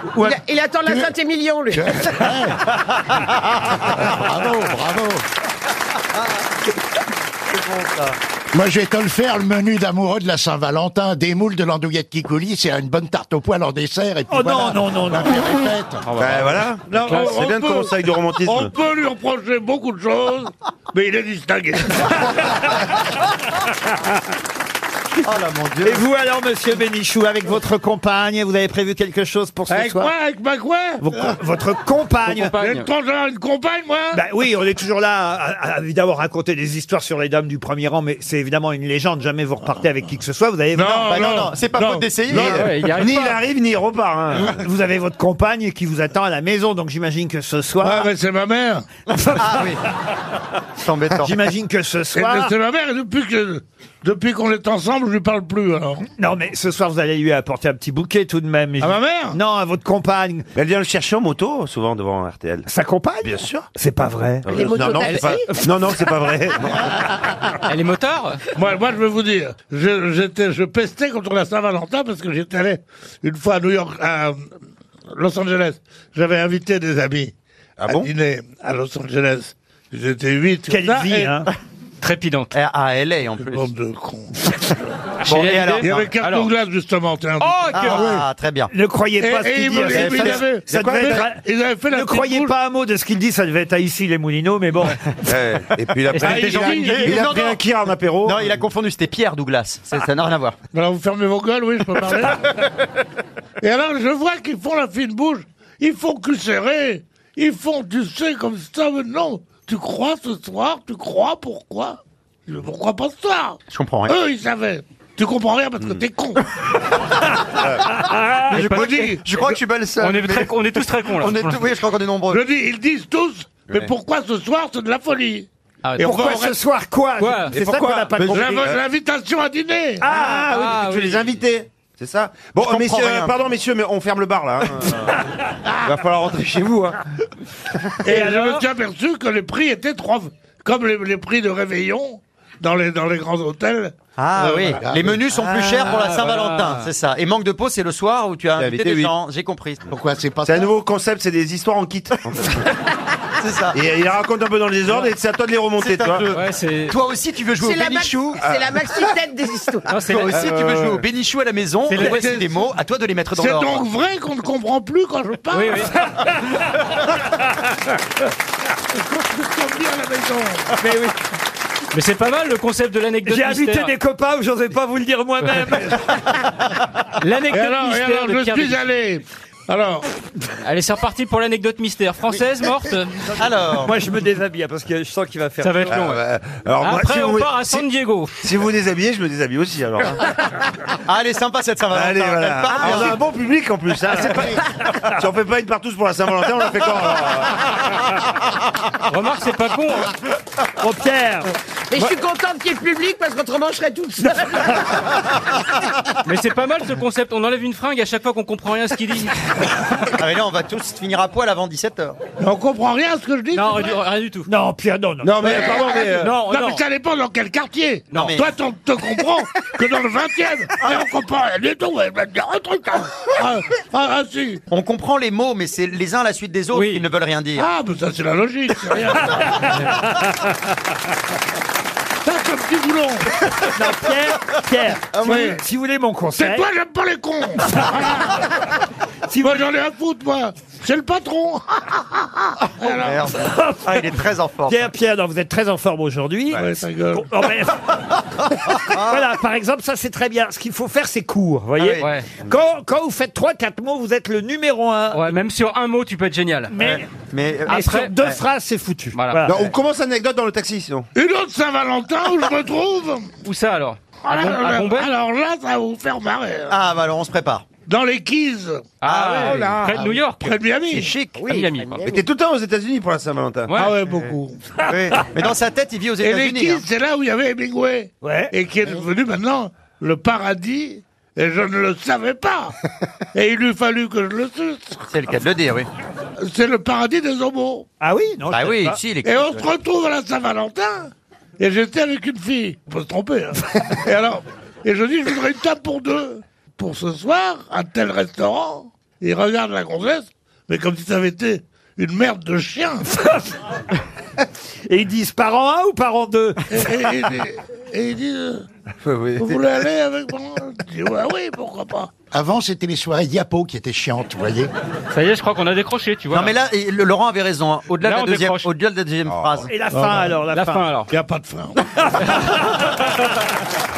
Ou un- Il, il attend la Saint-Émilion, lui. Ah, Bravo, bravo Moi, je vais te le faire, le menu d'amoureux de la Saint-Valentin. Des moules, de l'andouillette qui coulisse et une bonne tarte au poil en dessert. Et puis Oh voilà. non, non, non, non. La fête est Oh, faite. Ben, Eh, Bah voilà, c'est bien de commencer avec du romantisme. On peut lui reprocher beaucoup de choses, mais il est distingué. Oh, Et vous alors, monsieur Bénichou, avec votre compagne, vous avez prévu quelque chose pour ce Avec soir quoi Avec ma quoi Vos co- Votre compagne. J'ai une compagne, une compagne, moi Bah oui, on est toujours là à, à- évidemment raconter des histoires sur les dames du premier rang, mais c'est évidemment une légende. Jamais vous repartez avec qui que ce soit. Vous avez, Bah non, non, c'est pas faute d'essayer. Ni il arrive, ni il repart. hein. vous avez votre compagne qui vous attend à la maison, donc j'imagine que ce Ah, soir, mais c'est ma mère. Ah oui. C'est embêtant. Ah, j'imagine que ce Et soir, C'est ma mère, et depuis que- depuis qu'on est ensemble, je lui parle plus, alors. non mais ce soir vous allez lui apporter un petit bouquet tout de même. À ma mère Non, à votre compagne. Elle vient le chercher en moto, souvent devant RTL. Sa compagne Bien sûr. Euh, C'est pas vrai. Les motos non, non, c'est pas... non, non, c'est pas vrai. Elle est moteur Moi, moi, je vais vous dire, je, j'étais, je pestais contre la Saint-Valentin parce que j'étais allé une fois à New York, à euh, Los Angeles. J'avais invité des amis Ah à bon dîner à Los Angeles. J'étais huit. Quelle comme ça, vie, et- hein Trépidante. Ah, à LA en plus. Bande de cons. Chez les alors- Il Hallyday y avait Kirk Douglas, justement. tiens. Oh, que- Ah, très bien. Ne croyez Et, pas ce et qu'il ils dit. m'ont- ça ils devait- avaient- ça ils devait avaient- être- ils avaient fait la Ne petite croyez bouche. pas un mot de ce qu'il dit, ça devait être à ici les Moulineaux, mais bon. Ouais, Et puis il a pris, Ah, il- il- il a il- pris un kir en apéro. Non, il a confondu, c'était Pierre Douglas. C'est- Ça n'a rien à voir. Alors vous fermez vos gueules, oui, je peux parler. Et alors je vois qu'ils font la fine bouche, ils font cul serré, ils font tu sais comme ça, mais non, tu crois ce soir, tu crois pourquoi Je dis, Pourquoi pas ce soir Je comprends rien. Eux ils savaient. Tu comprends rien Hmm. parce que t'es con. Ah, Ah, je, pas- crois que, je crois que je suis pas le seul. on, est mais- très- on est tous très cons là. on est tous- oui, je crois qu'on est nombreux. Je dis, ils disent tous, mais Ouais. pourquoi ce soir c'est de la folie Ah, Et on Pourquoi va au ce soir quoi, Quoi C'est ça qu'on n'a pas Mais compris. J'avais l'invitation à Ah, oui, dîner. Ah, parce que tu oui. les invités. C'est ça Bon, comprends messieurs, rien. euh, pardon messieurs, mais on ferme le bar là. hein. Il va falloir rentrer chez vous. hein. Et, je me suis aperçu que les prix étaient trois, comme les, les prix de réveillon dans les, dans les grands hôtels. Ah oui, les menus sont plus chers pour la Ah, Saint-Valentin, voilà. c'est ça. Et manque de peau, c'est le soir où tu as invité invité, des oui. gens. J'ai compris. Pourquoi c'est pas C'est ça un nouveau concept, c'est des histoires en kit. en fait. C'est ça. Et il raconte un peu dans le désordre et c'est à toi de les remonter, C'est un toi. Ah. jeu. Ouais, c'est. Toi aussi, tu veux jouer C'est au la, maxi, bénichou. c'est la maxi-tête des histoires. Non, c'est Toi aussi, tu veux jouer ouais. au bénichou à la maison. C'est le- Voici c'est- des mots, à toi de les mettre dans C'est donc l'ordre. vrai qu'on ne comprend plus quand je parle. bah. Oui, oui. Je suis bien à la maison. Eh Mais oui. Mais c'est pas mal le concept de l'anecdote J'ai invité mystère. des copains, j'osais pas vous le dire moi-même. Et L'anecdote alors, et mystère alors, de je Pierre suis Bénichou. allé. Alors, Allez, c'est reparti pour l'anecdote mystère. Française morte Alors, Moi, je me déshabille hein, parce que je sens qu'il va faire. Ah, Ça va être long. ouais. Ah, Euh, alors moi, Après, si, on vous, part à San Diego. si vous vous déshabillez, je me déshabille aussi. Alors, ah, elle est sympa cette Saint-Valentin. allez, voilà. Elle parle Ah, on bien. a un bon public en plus. Ah, hein. si on fait pas une partouze pour la Saint-Valentin, on la fait quand alors Remarque, c'est pas con. hein. Oh Pierre, Et je suis contente qu'il y ait le public parce qu'autrement je serais toute seule. Mais c'est pas mal ce concept. On enlève une fringue à chaque fois qu'on comprend rien à ce qu'il dit. Ah, mais là, on va tous finir à poil avant 17h. on comprend rien à ce que je dis. Non, rien du, rien du tout. non Pierre, non, non. Non, mais pardon, mais. euh, Non, Non, non. mais ça dépend dans quel quartier. Non, mais- Toi, on te comprends que dans le 20e, mais Ah, on comprend rien du tout. Elle va te dire un truc. hein. Ah, ah, ah, si. On comprend les mots, mais c'est les uns à la suite des autres Oui. qui ne veulent rien dire. Ah, mais ça, c'est la logique. c'est rien. Ça, c'est un petit boulon. Non, Pierre, Pierre. si, oui. vous, si vous voulez mon Ah C'est conseil, toi, j'aime pas les cons. si vous, Moi, j'en ai à foutre, moi. C'est le patron. Oh, Merde. Ah, il est très en forme. Pierre, Pierre, non, vous êtes très en forme aujourd'hui. Ouais, ta gueule. Bon, non, mais- voilà, par exemple, ça c'est très bien. Ce qu'il faut faire, c'est court, vous voyez. Ah oui. Ouais. Quand, quand vous faites trois, quatre mots, vous êtes le numéro un. ouais, même sur un mot, tu peux être génial. Mais, Mais euh, mais sur Après- deux ouais. phrases, c'est foutu. Voilà. Ah. non, on commence l'anecdote dans le taxi sinon. Une autre Saint-Valentin où je me trouve. Où ça alors Ah, À, Bom- là, là, euh, à Bombay alors là, ça va vous faire marrer. hein. ah, bah alors on se prépare. oh Dans les Keys, Ah, ouais, près de New York. près de Miami. Chic. à Miami. pardon. Mais t'es tout le temps aux États-Unis pour la Saint-Valentin. Ouais. Ah ouais, beaucoup. Oui. Mais dans sa tête, il vit aux Et les États-Unis. Keys, hein. c'est là où il y avait Hemingway. Ouais. Et qui est devenu maintenant le paradis. Et je ne le savais pas. et il eût fallu que je le suce. C'est le cas de le dire, oui. C'est le paradis des homos. Ah oui, non. Bah je sais oui, pas. si, il est Et on se retrouve à la Saint-Valentin. Et j'étais avec une fille. Faut se tromper. hein. Et alors, et je dis, je voudrais une table pour deux. Pour ce soir, à tel restaurant. Il regarde la gonzesse, mais comme si ça avait été une merde de chien. Et ils disent par an 1 ou par an 2 Et, et- et- et il dit, euh, vous voulez aller avec moi Je dis, ouais, oui, pourquoi pas. Avant, c'était les soirées diapo qui étaient chiantes, vous voyez. Ça y est, je crois qu'on a décroché, tu vois. Non mais là, et le- Laurent avait raison. hein. Au-delà Là, de on la deuxième, décroche. au-delà de la Oh. deuxième phrase. Et la fin alors, la, la fin alors. Il n'y a pas de frein.